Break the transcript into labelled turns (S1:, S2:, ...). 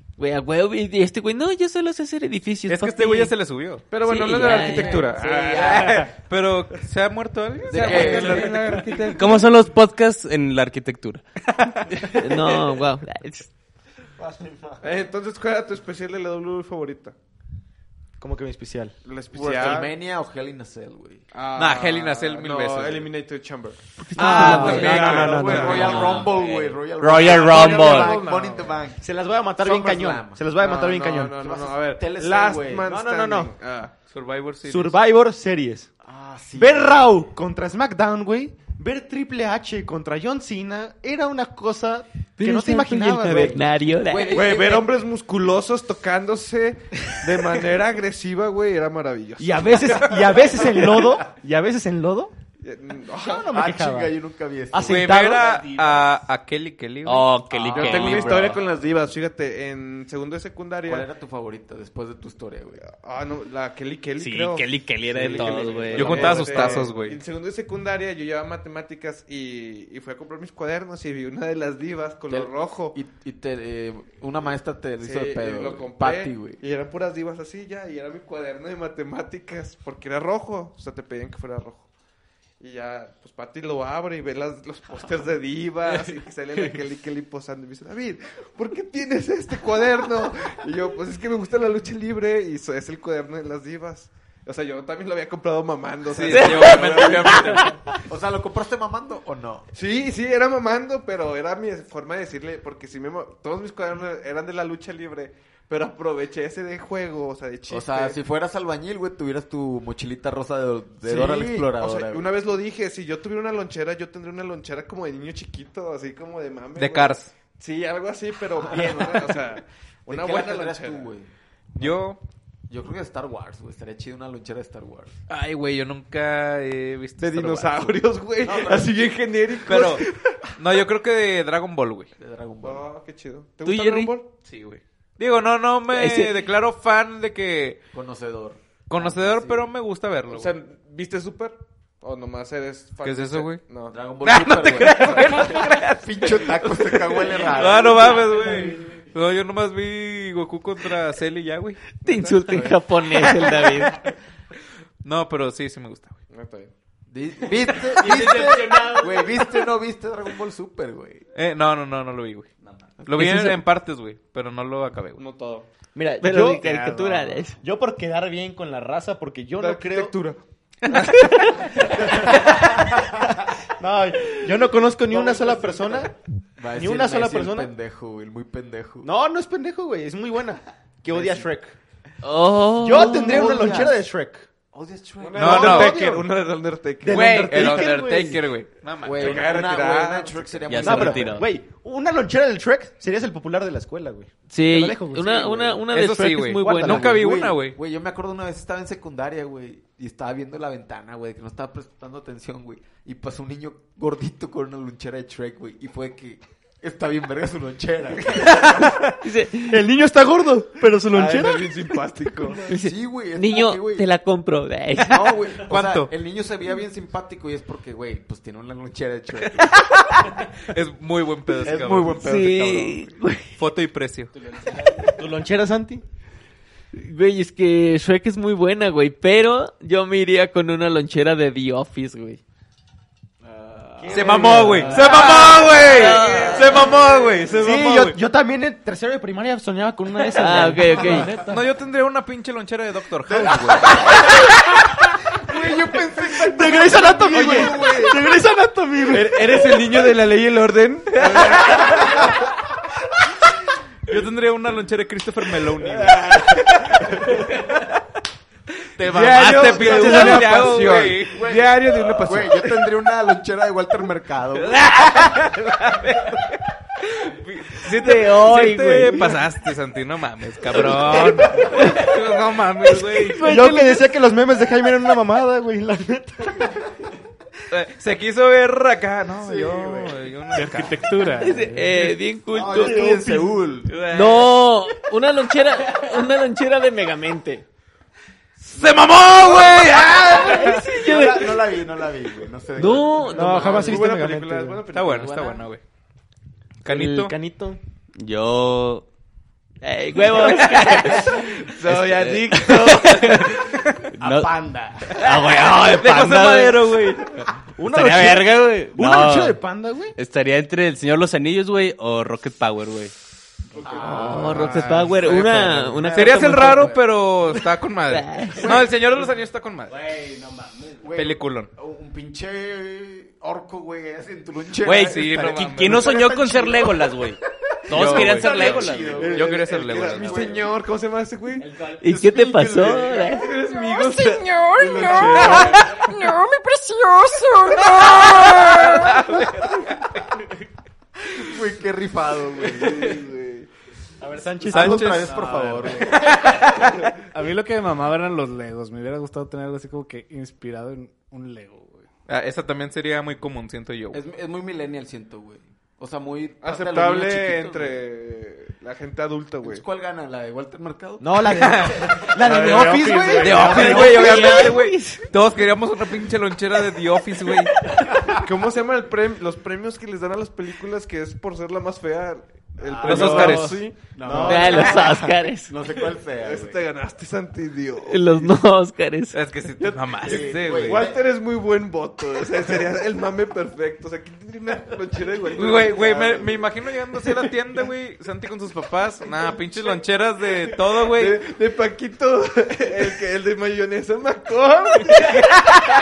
S1: güey, a huevo, y este güey, no, yo solo sé hacer edificios.
S2: Es que
S1: papi.
S2: este güey ya se le subió.
S3: Pero bueno,
S1: Sí,
S3: hablando de
S1: ya,
S3: la arquitectura.
S4: Sí,
S3: Ah,
S4: ya.
S2: Pero, ¿se ha muerto alguien?
S4: De
S2: Se ha
S4: que-
S2: muerto alguien.
S5: ¿Cómo son los podcasts en la arquitectura?
S1: No, wow.
S3: eh, Entonces, ¿cuál era tu especial de la W favorita?
S6: Como que mi especial.
S3: La especial.
S4: WrestleMania Pues, o Hell in a Cell, güey.
S3: Ah,
S2: Nah, Hell in a Cell mil
S3: no,
S2: veces, güey.
S3: Eliminated Chamber.
S1: Ah,
S4: güey,
S3: también,
S4: claro,
S3: no, no,
S4: güey,
S3: no,
S4: Royal
S3: no,
S4: Rumble, güey. Royal
S5: Royal Rumble.
S4: Bank, Money in the Bank.
S6: Se las voy a matar bien
S4: Summer
S6: cañón.
S4: Slam.
S6: Se las voy a matar
S3: No,
S6: bien
S3: no,
S6: cañón.
S3: No, no, no, a ver.
S4: Telecel,
S3: Last
S4: güey.
S3: Man
S6: No, no, no, no.
S3: Standing. Ah.
S2: Survivor Series.
S6: Survivor Series.
S4: Ah, sí.
S6: Ver Raw contra SmackDown, güey. Ver Triple H contra John Cena era una cosa que no te imaginabas, güey.
S4: Güey,
S3: Güey,
S4: eh,
S3: ver
S4: eh,
S3: hombres musculosos tocándose de manera agresiva, güey, era maravilloso.
S6: Y a veces, y a veces en lodo, y a veces en lodo,
S3: Eh, no.
S6: yo no me
S4: Ah,
S6: quejaba.
S4: chinga, yo nunca vi esto.
S6: Así-
S2: Güey,
S6: sentado.
S2: ver a, a, a Kelly Kelly. güey.
S5: Oh, Kelly
S3: Yo
S5: Kelly,
S3: tengo una
S5: bro.
S3: historia con las divas, fíjate, en segundo de secundaria.
S4: ¿Cuál era tu favorita después de tu historia, güey?
S3: Ah, no, la Kelly Kelly,
S5: Sí,
S3: creo.
S5: Kelly Kelly era de
S3: Kelly
S5: todos,
S3: Kelly.
S5: güey.
S2: Yo juntaba sus
S3: Eh,
S2: tazos, güey.
S3: En segundo de secundaria yo llevaba matemáticas y, y fui a comprar mis cuadernos y vi una de las divas color
S4: Te-
S3: rojo.
S4: Y, y te, eh, una maestra te
S3: Sí,
S4: hizo de pedo.
S3: y lo
S4: güey.
S3: compré.
S4: Patty, güey.
S3: Y eran puras divas así ya, y era mi cuaderno de matemáticas, porque era rojo, o sea, te pedían que fuera rojo. Y ya, pues Patty lo abre y ve las, los pósters de divas y sale la Kelly Kelly posando. Y me dice, David, ¿por qué tienes este cuaderno? Y yo, pues es que me gusta la lucha libre y so- es el cuaderno de las divas. O sea, yo también lo había comprado mamando. o sea,
S2: Sí,
S3: yo-
S2: sí, obviamente, obviamente.
S4: O sea, ¿lo compraste mamando o no?
S3: Sí, sí, era mamando, pero era mi forma de decirle, porque si me, mo- todos mis cuadernos eran de la lucha libre, pero aproveché ese de juego, o sea, de chiste.
S4: O sea, si fueras albañil, güey, tuvieras tu mochilita rosa de, de
S3: Sí, o
S4: Dora la
S3: sea,
S4: Exploradora.
S3: una vez lo dije, si yo tuviera una lonchera, yo tendría una lonchera como de niño chiquito, así como de mame.
S2: De
S3: güey.
S2: Cars.
S3: Sí, algo así, pero bien, güey, o sea, una buena lonchera.
S4: tú, güey?
S2: Yo,
S4: Yo creo que de Star Wars, güey. Estaría chido una lonchera de Star Wars.
S2: ay, güey, yo nunca he visto.
S3: de
S2: Star Wars.
S3: dinosaurios, güey,
S4: No, pero-
S3: así bien genéricos.
S2: Pero, no, yo creo que de Dragon Ball, güey.
S4: De Dragon Ball.
S3: Oh, qué chido. ¿Te
S1: ¿Tú,
S3: gusta
S1: Jerry?
S3: Dragon Ball?
S2: Sí, güey. Digo, no, no me
S1: Ese-
S2: declaro fan de que.
S4: Conocedor.
S2: Conocedor,
S4: Sí.
S2: pero me gusta verlo.
S3: O sea, ¿viste Super? ¿O nomás eres fan?
S2: ¿Qué es
S3: de
S2: eso,
S3: Super?
S2: güey?
S3: No.
S4: Dragon Ball Super, no te creas, Pincho taco, se cagó el errado.
S2: Ah, no mames, güey. No, yo nomás vi Goku contra Cell y ya, güey.
S1: Te insulta en japonés el David.
S2: No, pero sí, sí me gusta, güey.
S3: No, está bien.
S4: Di- ¿Viste? ¿Viste? Güey, ¿viste o no viste Dragon Ball Super, güey?
S2: Eh, no, no, no, no lo vi, güey. Lo vi
S1: ¿Es
S2: en,
S1: eso?
S2: en partes, güey, pero no lo acabé, güey.
S3: No todo.
S6: Mira,
S1: Pero de
S6: yo,
S1: caricatura. eh.
S6: yo por quedar bien con la raza, porque yo
S3: La
S6: no creo...
S3: arquitectura.
S6: No, yo no conozco ni una sola persona.
S4: Va a
S6: Ni
S4: decir-
S6: una
S4: va a
S6: sola
S4: decir
S6: persona.
S4: El pendejo, güey, el muy pendejo.
S6: No, no es pendejo, güey. Es muy buena. Que odia a Shrek.
S1: Oh.
S6: Yo tendría una
S4: odias.
S6: lonchera de Shrek.
S4: Odias Shrek.
S3: Una
S2: No,
S3: de
S2: no.
S3: Undertaker, una de Undertaker.
S6: Del
S2: Güey, el
S6: Undertaker, güey.
S2: Undertaker, güey. No mames.
S4: Güey,
S3: Se
S4: una,
S3: cae
S4: una,
S3: retirado.
S4: güey, una Shrek sería
S5: Ya
S4: muy
S5: se
S6: No,
S4: buena.
S5: retiró.
S6: pero, güey, una lonchera del Shrek serías el popular de la escuela, güey. Te
S1: Sí,
S6: la dejo, güey.
S1: una,
S6: Sí, güey.
S1: una, una de
S2: Eso sí,
S1: Shrek
S2: güey.
S1: es muy
S6: Guárdala,
S1: buena.
S2: Nunca vi
S4: Güey,
S2: una, güey.
S4: Güey, yo me acuerdo una vez estaba en secundaria, güey, y estaba viendo la ventana, güey, que no estaba prestando atención, güey, y pasó un niño gordito con una lonchera de Shrek, güey, y fue que Está bien verga su lonchera. güey.
S1: Dice,
S6: El niño está gordo, pero su lonchera.
S3: Ay, es bien simpático.
S4: Sí, güey. es como que,
S1: niño,
S4: güey,
S1: te la compro.
S4: No, güey. ¿Cuánto?
S2: ¿Cuánto?
S4: el niño se veía bien simpático y es porque, güey, pues tiene una lonchera de chueco.
S2: Es muy buen pedo. ese
S6: Es
S2: cabrón.
S6: muy buen pedo. ese
S1: Sí,
S2: Foto y precio.
S6: ¿Tu lonchera, Santi?
S1: güey, es que Shrek es muy buena, güey, pero yo me iría con una lonchera de The Office, güey.
S2: Se mamó, güey. Se mamó, güey. Se mamó, güey. Se
S6: Ah. Sí,
S2: mamó,
S6: yo,
S2: güey.
S6: yo también en tercero de primaria soñaba con una de esas.
S1: Ah,
S6: güey.
S1: ok, ok.
S2: No, yo tendría una pinche lonchera de Doctor House, güey.
S6: De Grey's Anatomy, güey. De Grey's Anatomy,
S1: ¿Er,
S6: güey.
S3: ¿Eres el niño de la ley y el orden?
S2: Yo tendría una lonchera de Christopher Meloni, güey. Te
S3: Diario
S2: mamaste,
S3: de
S2: pinche
S3: una
S2: Santiago, güey.
S3: pasión. Diario de una pasión.
S4: Güey, yo tendría una lonchera de Walter Mercado. güey.
S2: Sí te,
S1: hoy,
S2: sí te
S1: güey.
S2: pasaste, Santi. No mames, cabrón. No mames, güey.
S6: Yo que decía que los memes de Jaime eran una mamada, güey, la neta.
S2: Se quiso ver acá, ¿no? yo, yo una acá.
S7: Arquitectura.
S1: Dice, eh, bien
S4: No,
S1: culto.
S4: yo estuve en Seúl.
S1: No, una lonchera, una lonchera de Megamente.
S2: ¡Se mamó, güey! ¡Ah!
S4: No la, no la vi, no la vi, güey. No sé de
S1: No,
S6: No, jamás
S3: Muy
S6: viste
S3: buena
S6: Megamente,
S3: película, es buena
S6: güey.
S2: Está
S3: película.
S2: bueno, está bueno, güey. Canito.
S1: El canito.
S5: Yo.
S1: Ey, huevos.
S3: Soy
S4: Este,
S3: adicto.
S4: A
S5: no-
S4: panda.
S5: Ah, güey, ah, de
S2: De José
S5: panda, güey.
S2: Madero, güey.
S6: Una
S5: Estaría
S6: lonchera-
S5: verga, güey.
S6: Una
S5: No.
S6: lonchera de panda, güey.
S5: Estaría entre el señor Los Anillos, güey, o Rocket Power, güey.
S1: No, Ah, Rocket Power. Una, una
S2: Serías
S1: carta
S2: el
S1: mejor,
S2: raro,
S1: güey.
S2: pero está con madre. No, el Señor de los Anillos está con madre.
S4: Güey, no mames. güey.
S2: Peliculón.
S4: Un pinche orco, güey, es en tu Ah, lonchera.
S5: Güey,
S2: sí,
S5: ¿qui-
S2: no mames.
S5: ¿quién no soñó
S4: Estaría
S5: con
S4: tan
S5: ser
S4: chido.
S5: Legolas, güey? Todos
S2: Yo,
S5: querían
S2: güey.
S5: ser
S2: Estaría
S5: Legolas,
S4: chido,
S5: güey.
S4: güey.
S2: Yo quería ser
S4: El que
S2: Legolas.
S4: era mi
S3: Mi
S4: güey.
S3: señor, ¿cómo se llama ese güey?
S1: ¿Y qué te
S4: Speaker,
S1: pasó?
S4: güey.
S1: eh?
S3: Eres mi
S8: No,
S3: hijo.
S8: señor, no. No, mi precioso, no.
S4: Güey, qué rifado, güey. Sí, güey.
S7: A ver, Sánchez.
S4: Hazlo otra vez, por favor, güey.
S7: A mí lo que me mamaba eran los Legos. Me hubiera gustado tener algo así como que inspirado en un Lego, güey.
S2: Ah, esa también sería muy común, siento yo. güey.
S4: Es, es muy millennial, siento, güey. O sea, muy...
S3: Aceptable
S4: hasta los niños chiquitos, güey.
S3: entre la gente adulta, güey.
S4: Entonces, ¿Cuál gana? ¿La de Walter Mercado?
S6: No, la de, la de The Office, güey.
S2: The Office, güey, obviamente, güey. Todos queríamos una pinche lonchera de The Office, güey.
S3: ¿Cómo se llaman los premios que les dan a las películas que es por ser la más fea? El
S2: Los
S3: premio-
S2: Óscares.
S3: Sí.
S4: No,
S1: Vea los Oscars.
S4: no sé cuál sea,
S3: Ese
S4: güey.
S3: te ganaste, Santi, Dios.
S1: Los no Oscars.
S2: Es que si te mamaste,
S4: Sí,
S2: güey.
S4: güey.
S3: Walter es muy buen voto, o sea, sería el mame perfecto. O sea, ¿quién tendría una lonchera Ah, igual?
S2: Güey, güey, me, me imagino llegando así a la tienda, güey. Santi con sus papás. Nada, pinches loncheras de todo,
S3: De,
S2: güey.
S3: de Paquito, el, que, el de mayonesa Macor.